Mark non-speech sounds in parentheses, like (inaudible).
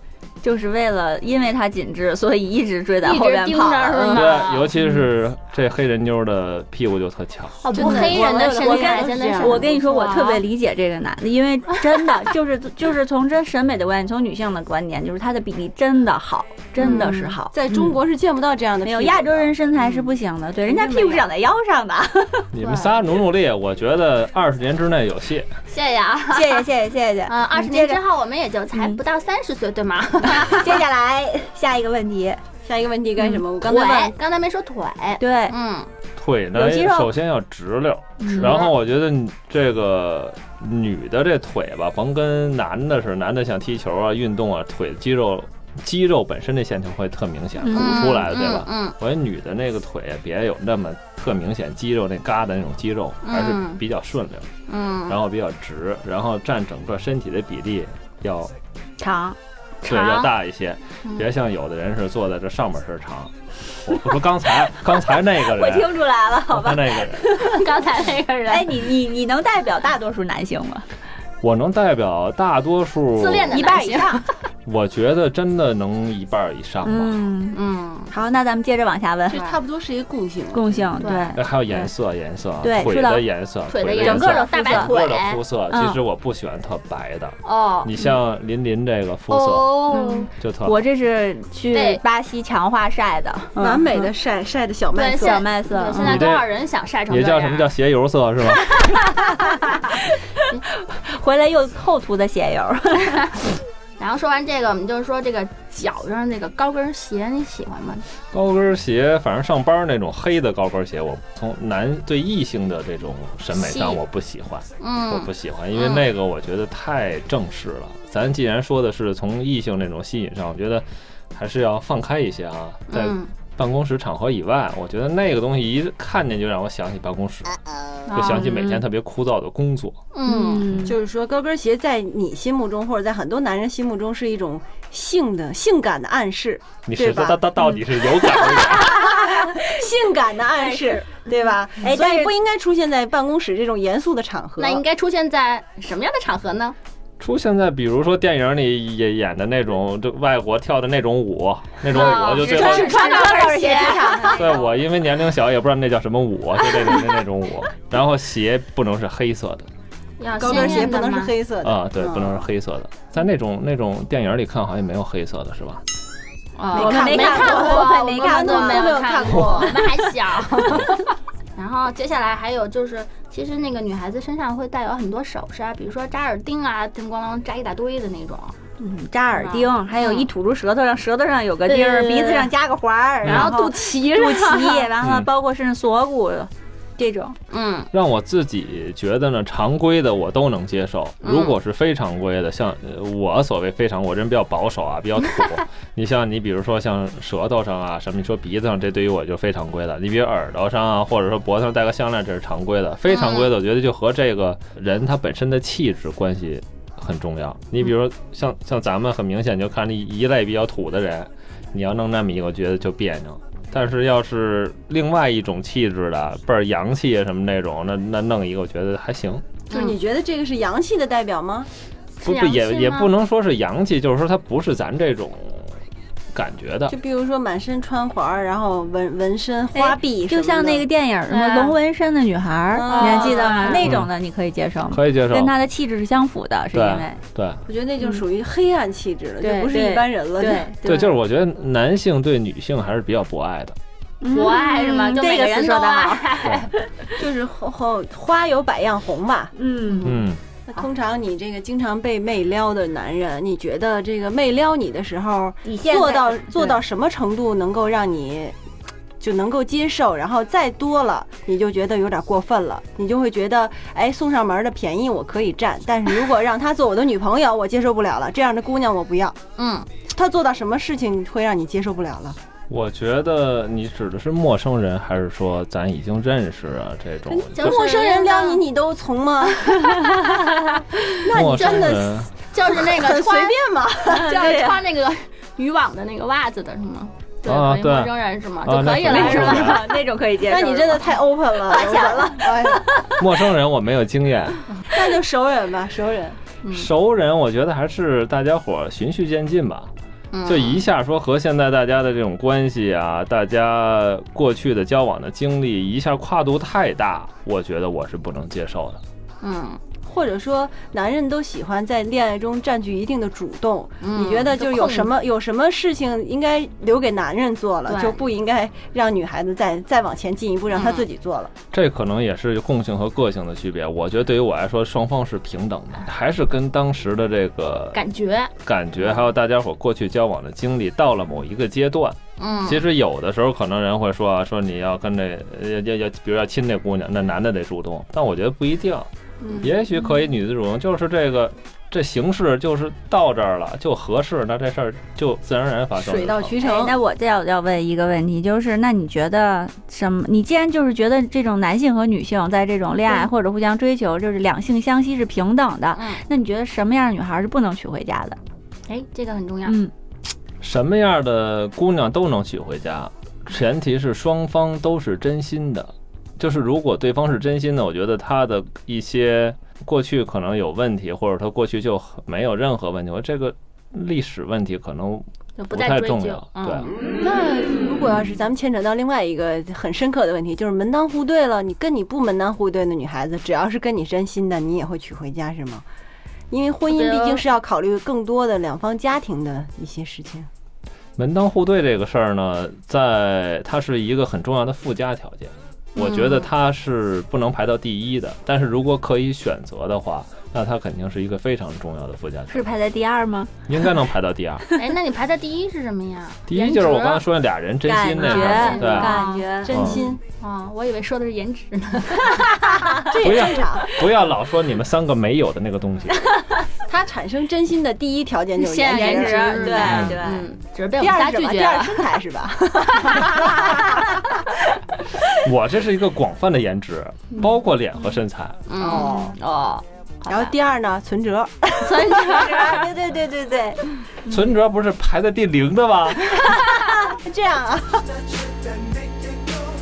就是为了因为他紧致，所以一直追在一直后边盯跑。着是嗯吗对，尤其是这黑人妞的屁股就特翘，哦，真不，的黑人的身我材跟真的是，啊我跟你说，我特别理解这个男的，因为真的就是就是从这审美的观点，从女性的观点，就是他的比例真的好，真的是好。在中国是见不到这样的没屁股有的，亚洲人身材是不行的，对，人家肯屁定股是长在腰上的。你们仨努努力，我觉得二十年之内有戏。谢谢啊。谢谢谢谢谢谢。嗯，二十嗯年接之着后我们也就才嗯不到三十岁，对 (laughs) 吗？接下来下一个问题，下一个问题干什嗯么？我哎刚腿才问，刚才没说腿，对，嗯，腿呢有肌，肉首先要直溜，嗯然后我觉得你这个女的这腿吧，甭跟男的似的，男的像踢球啊、运动啊，腿肌肉肌肉本身这线条会特明显嗯鼓出来的，对吧？嗯，我觉得女的那个腿别有那么特明显肌肉那疙瘩那种肌肉，还是嗯比较顺溜，嗯嗯，然后比较直，然后占整个身体的比例要长对长嗯要大一些，别像有的人是坐在这上半身长。我我说刚才刚才那 (laughs) 个我人，听出来了，好刚吧？才那个人，刚才那个哎，人，你你你能代表大多数男性吗？我能代表大多数自恋的一半以上。我觉得真的能一半儿以上吧。嗯，嗯，好，那咱们接着往下问这，差不多是一个共性。共性对对。那还有颜色，颜色啊，对腿说到的颜色，嗯腿的的颜色颜整个的大肤色白整腿个的肤色。嗯其实我不喜欢特白的，哦你像林林这个肤色哦嗯，就特我这是对去巴西强化晒的，嗯完美的晒晒的小麦对，色现小麦色对现嗯在你这多少人想晒成也这叫样什么叫鞋油 (laughs) 色是吧？回来又厚涂的鞋油。然后说完这个，我们就是说这个脚上那个高跟鞋，你喜欢吗？高跟鞋，反正上班儿那种黑的高跟鞋，我从男对异性的这种审美上细我不喜欢，我嗯不喜欢，因为那个我觉得太正式了。咱既然说的是从异性那种吸引上，我觉得还是要放开一些啊，在嗯，办公室场合以外，我觉得那个东西一看见就让我想起办公室，就想起每天特别枯燥的工作。嗯， (laughs) (laughs) 就是说，高跟鞋在你心目中，或者在很多男人心目中，是一种性的、性感的暗示，你啊对是吧到到到底是有 (laughs) 感无感？性感的暗 (laughs) 示，对吧？哎嗯所但以是不应该出现在办公室这种严肃的场合。那应该出现在什么样的场合呢？出现在比如说电影里也演的那种，就外国跳的那种舞，那种啊舞就只最穿后是穿高跟 (laughs) 鞋只穿高跟对我因为年龄小也不知道那叫什么舞，就那种那种舞。然后鞋不能是黑色的要高跟鲜鞋艳不的能是吗？黑色的嗯啊，对，不能是。黑色的。在那种那种电影里看好像也没有黑色的是吧？哦我们没没看看过我没们看都过没都没有有看看过我们还小。 (laughs) 然后接下来还有就是，其实那个女孩子身上会带有很多首饰啊，比如说扎耳钉啊，叮咣啷扎一大堆的那种。嗯扎耳钉，还有一吐出舌头上，舌头上有个钉儿，对鼻子上加个环儿，嗯然后肚肚脐，肚 (laughs) 脐，然后嗯包括甚至锁骨这种。嗯，让我自己觉得呢，常规的我都能接受。嗯如果是非常规的，像呃我所谓非常，我这人比较保守啊，比较土。你像你比如说像舌头上啊，什么你说鼻子上，这对于我就非常规的。你比如耳朵上啊，或者说脖子上戴个项链，这是常规的。非常规嗯的，我觉得就和这个人他本身的气质关系很重要。你比如像像咱们很明显就看一一类比较土的人，你要弄那么一个，我觉得就别扭。但是要是另外一种气质的，倍儿洋气啊什么那种，那那弄一个，我觉得还行。就是你觉得这个是洋气的代表吗？不是不洋也气也吗不能说是洋气，就是说它不是咱这种感觉的就。比如说满身穿环儿，然后纹纹身、花臂什哎么的，就像那个电影什么嗯《龙纹身的女孩儿》，嗯你还记得吗？嗯那种的你可以接受吗？可以接受跟，她的气质是相符的，是因为对我觉得那就属于黑暗气质了，嗯对就不是一般人了。对对，就是我觉得男性对女性还是比较博爱的。我爱是吗？嗯就这每个个词人说都得好爱。 (laughs) 就是后后花有百样红吧。嗯，嗯，那通常你这个经常被媚撩的男人，你觉得这个媚撩你的时候，你现在嗯做到做到什么程度能够让你就能够接受？然后再多了，你就觉得有点过分了，你就会觉得，哎，送上门的便宜我可以占，但是如果让她做我的女朋友，我接受不了了，这样的姑娘我不要。嗯，她做到什么事情会让你接受不了了？我觉得你指的是陌生人，还是说咱已经认识啊这种？就是陌生人撩你，你都从 (laughs) 吗？那你陌生真的人，就是那个很随穿，便 (laughs) 吗？就是穿那个渔网的那个袜子的是吗？对，啊可以陌对生人是吗？啊就可以那了是可以吗？(laughs) 啊那种可以接受那是吧。你真的太 open 了， (laughs) 花钱了，哎呀陌生人我没有经验，那就熟人吧，熟人。嗯熟人我觉得还是大家伙儿循序渐进吧。嗯就一下说和现在大家的这种关系啊，大家过去的交往的经历一下跨度太大，我觉得我是不能接受的。嗯，或者说男人都喜欢在恋爱中占据一定的主动。嗯你觉得就就是有控制什么有什么事情应该留给男人做了，对就不应该让女孩子再再往前进一步，让她嗯自己做了。这可能也是共性和个性的区别。我觉得对于我来说，双方是平等的，还是跟当时的这个感觉，感觉，还有大家伙过去交往的经历，到了某一个阶段，嗯，其实有的时候可能人会说啊，说你要跟这呃要要要，比如要亲这姑娘，那男的得主动，但我觉得不一定，嗯，也许可以女的主动，就是这个这形式就是到这儿了就合适，那这事儿就自然而然发生了。水到渠哎，成。那我再要要问一个问题，就是那你觉得什么？你既然就是觉得这种男性和女性在这种恋爱或者互相追求，就是两性相吸是平等的，嗯那你觉得什么样的女孩是不能娶回家的？哎，这个很重要。嗯，什么样的姑娘都能娶回家，前提是双方都是真心的。就是如果对方是真心的，我觉得他的一些过去可能有问题，或者他过去就没有任何问题，我这个历史问题可能就不不再太追重究要。嗯对，那如果要是咱们牵扯到另外一个很深刻的问题，就是门当户对了，你跟你不门当户对的女孩子，只要是跟你真心的，你也会娶回家是吗？因为婚姻对哦毕竟是要考虑更多的两方家庭的一些事情。门当户对这个事儿呢，在它是一个很重要的附加条件，我觉得它是不能排到第一的。但是如果可以选择的话，那它肯定是一个非常重要的附加条件，是排在第二吗？应该能排到第二。哎，那你排在第一是什么呀？第一就是我刚才颜值说那俩人真感心觉，那事儿嘛，感哦觉，嗯真心，啊，我以为说的是颜值呢。这不也要正常。对，不要老说你们三个没有的那个东 (laughs) 西。它产生真心的第一条件就是现在颜颜值值，对嗯对。嗯，只是被我第们仨二是拒什么？绝第二了。身材 (laughs) 是吧？我这是一个广泛的颜值，嗯包括脸和身材。嗯哦，好然后吧第二呢，存折。存折对 (laughs) 对对对对，嗯存折不是排在第零的吗？这样啊。